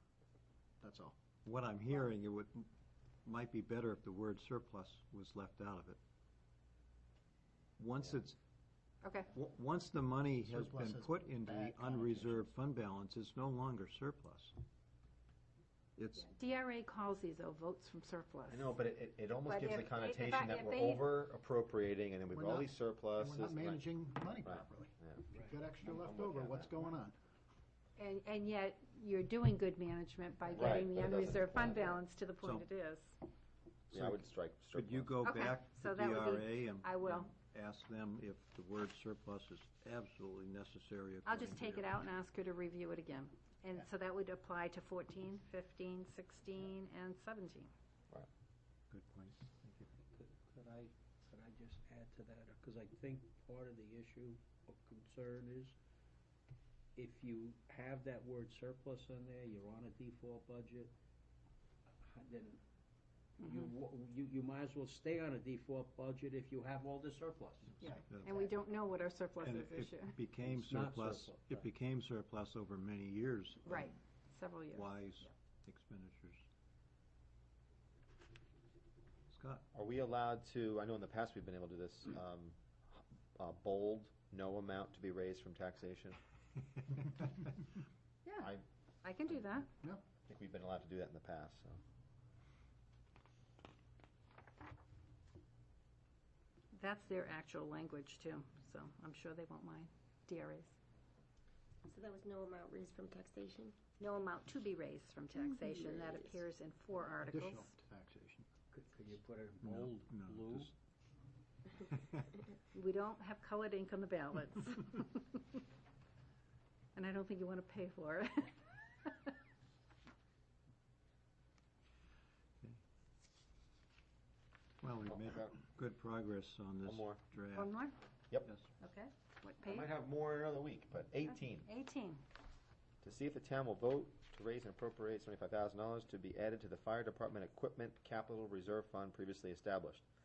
That's all. What I'm hearing, it would, might be better if the word surplus was left out of it. Once it's, Okay, w- once the money has Surplus been has put into the bad unreserved fund balance, it's no longer surplus. It's, DRA calls these, oh, votes from surplus. I know, but it, it- it almost But gives the if- if I- connotation that if we're they- over appropriating and then we've We're got all not- these And surpluses. we're not Right. managing money Right. properly. Yeah. You've got extra I'm- I'm left with you over, on what's that. going on? And, and yet, you're doing good management by Right, getting but the it doesn't- unreserved fund yeah. balance to the point So- it is. Yeah, I would strike could you surplus. go Okay, back so to that would be- DRA and? I will. and Ask them if the word surplus is absolutely necessary. I'll according just to take it you. out and ask her to review it again. And so that would apply to 14, 15, 16, and 17. Good point. Thank you. Could could I, could I just add to that? Because I think part of the issue of concern is if you have that word surplus in there, you're on a default budget, uh, then Mm-hmm. you, Mm-hmm. wa- you, you might as well stay on a default budget if you have all the surplus. Yeah. Yeah. And we don't know what our surplus And is it- this year. it became It's not surplus, surplus, it right. became surplus over many years. of Right, several years. Wise expenditures. Scott? Are we allowed to, I know in the past we've been able to do this, um, uh, bold, no amount to be raised from taxation. Yeah, I- I can do that. I think we've been allowed to do that in the past, so. That's their actual language too, so I'm sure they won't mind, DRAs. So that was no amount raised from taxation? No amount to be raised from taxation, that Raised. appears in four articles. Additional taxation. Could, could you put a No, bold no, blue? just- We don't have colored ink on the ballots. And I don't think you want to pay for it. Well, we've Oh, made I got good progress on this One more. draft. One more? Yep. Yes. Okay, what I page? might have more in another week, but eighteen. Eighteen. To see if the town will vote to raise and appropriate seventy-five thousand dollars to be added to the fire department equipment capital reserve fund previously established.